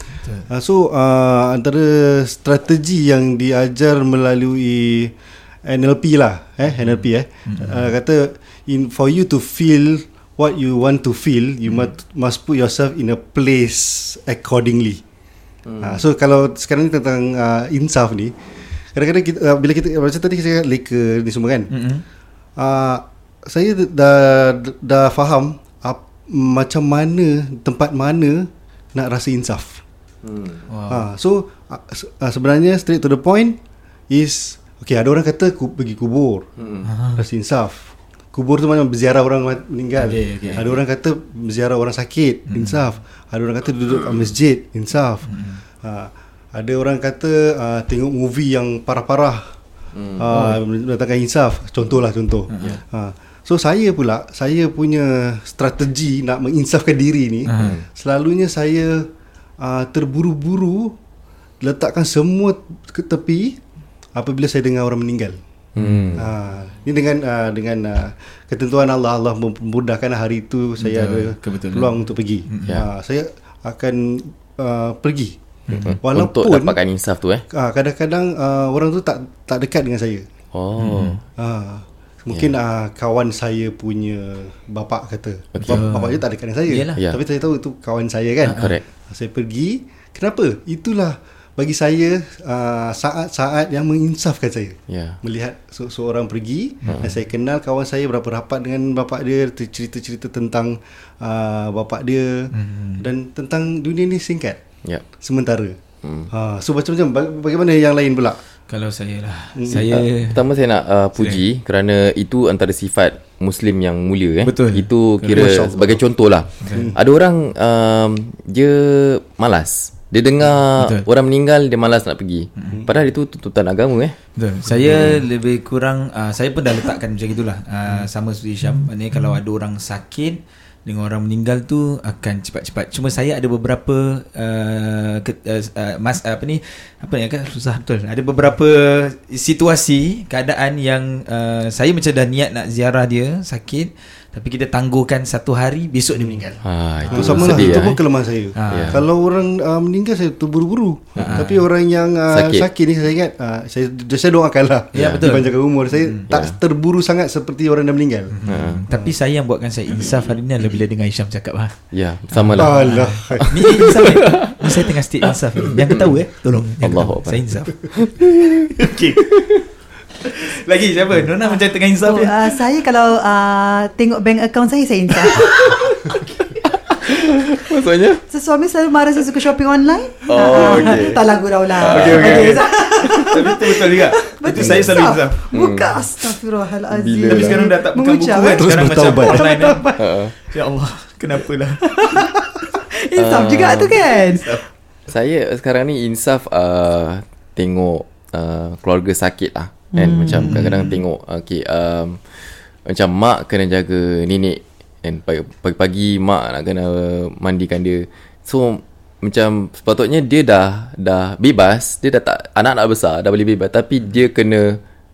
Uh, so uh, antara strategi yang diajar melalui NLP lah, eh NLP eh. Uh, kata in for you to feel what you want to feel, you must must put yourself in a place accordingly. Uh, so kalau sekarang ni tentang uh, insaf ni, kadang-kadang kita uh, bila kita macam tadi saya cakap leka ni semua kan. Mm-hmm. Uh, saya dah dah faham uh, macam mana tempat mana nak rasa insaf. Hmm. Wow. Ha, so uh, se- uh, sebenarnya straight to the point is okay ada orang kata ku, pergi kubur. Hmm. Rasa insaf. Kubur tu mana berziarah orang meninggal. Okay, okay, ada orang kata berziarah orang sakit, hmm. insaf. Ada orang kata duduk kat masjid, insaf. Hmm. Ha, ada orang kata uh, tengok movie yang parah-parah. Hmm. Uh, mendatangkan insaf. Contohlah contoh. Hmm. Ha. So saya pula saya punya strategi nak menginsafkan diri ni Hmm. selalunya saya uh, terburu-buru letakkan semua ke tepi apabila saya dengar orang meninggal. Hmm. Ha, ni dengan uh, dengan uh, ketentuan Allah Allah memudahkan hari itu saya Betul, ada kebetulan. peluang untuk pergi. Ya. Ha, saya akan uh, pergi. Untuk Walaupun dapatkan insaf tu eh. uh, kadang-kadang uh, orang tu tak tak dekat dengan saya. Oh. Ha, mungkin yeah. uh, kawan saya punya bapa kata. Okay. Bapa dia tak dekat dengan saya. Yalah. Ya. Tapi saya tahu itu kawan saya kan. Correct. Saya pergi. Kenapa? Itulah bagi saya uh, saat-saat yang menginsafkan saya. Ya. Melihat se- seorang pergi hmm. dan saya kenal kawan saya berapa rapat dengan bapak dia cerita-cerita tentang uh, bapak dia hmm. dan tentang dunia ni singkat Ya. sementara. Hmm. Ha, so macam-macam Ba- bagaimana yang lain pula? Kalau saya lah Hmm. Saya Uh, pertama saya nak uh, puji kerana itu antara sifat Muslim yang mulia eh. Betul. Itu kira Allah. sebagai contoh lah. Ada orang um, dia malas. Dia dengar Betul. orang meninggal dia malas nak pergi. Padahal itu tuntutan agama eh. Betul Saya lebih kurang uh, Saya pun dah letakkan macam itulah uh, Sama seperti Syam Maknanya kalau ada orang sakit dengan orang meninggal tu akan cepat-cepat. Cuma saya ada beberapa uh, ke, uh, mas uh, apa ni apa ni kan susah betul. Ada beberapa situasi keadaan yang uh, saya macam dah niat nak ziarah dia sakit tapi kita tangguhkan satu hari besok dia meninggal. Ha itu Itu sama lah Itu lah, pun eh. kelemahan saya Ha. Ya. Kalau orang uh, meninggal Saya terburu-buru Tapi orang yang uh, Sakit. sakit. ni Saya ingat uh, saya, saya doakan lah Ya, betul. Dipanjangkan umur Saya tak terburu sangat Seperti orang dah meninggal Hmm. Tapi saya yang buatkan saya insaf hari ni adalah bila dengar Hisham cakap. Ya, sama lah. Allah Ni insaf eh? Ni saya tengah state insaf ni. Yang ketahu eh Tolong. Akbar. Saya insaf Okay Lagi siapa? Nona macam tengah insaf Oh, uh, saya kalau uh, tengok bank account saya saya insaf. Maksudnya? so, suami selalu marah saya suka shopping online. Oh, okey. tak lah gurau lah. Okey, okey, okey. so- Tapi itu betul juga Itu saya selalu insaf Buka astagfirullahalazim. Bila Tapi sekarang dah tak bukan buku kan? Terus Sekarang macam online kan Ha. Ya Allah Kenapa lah Insaf juga tu kan. Saya sekarang ni insaf uh, tengok uh, keluarga sakit lah kan hmm. macam kadang-kadang tengok okay, um, macam mak kena jaga nenek. Kan Pagi- pagi-pagi mak nak kena mandikan dia. So macam sepatutnya dia dah dah bebas. Dia dah tak anak nak besar dah boleh bebas. Tapi dia kena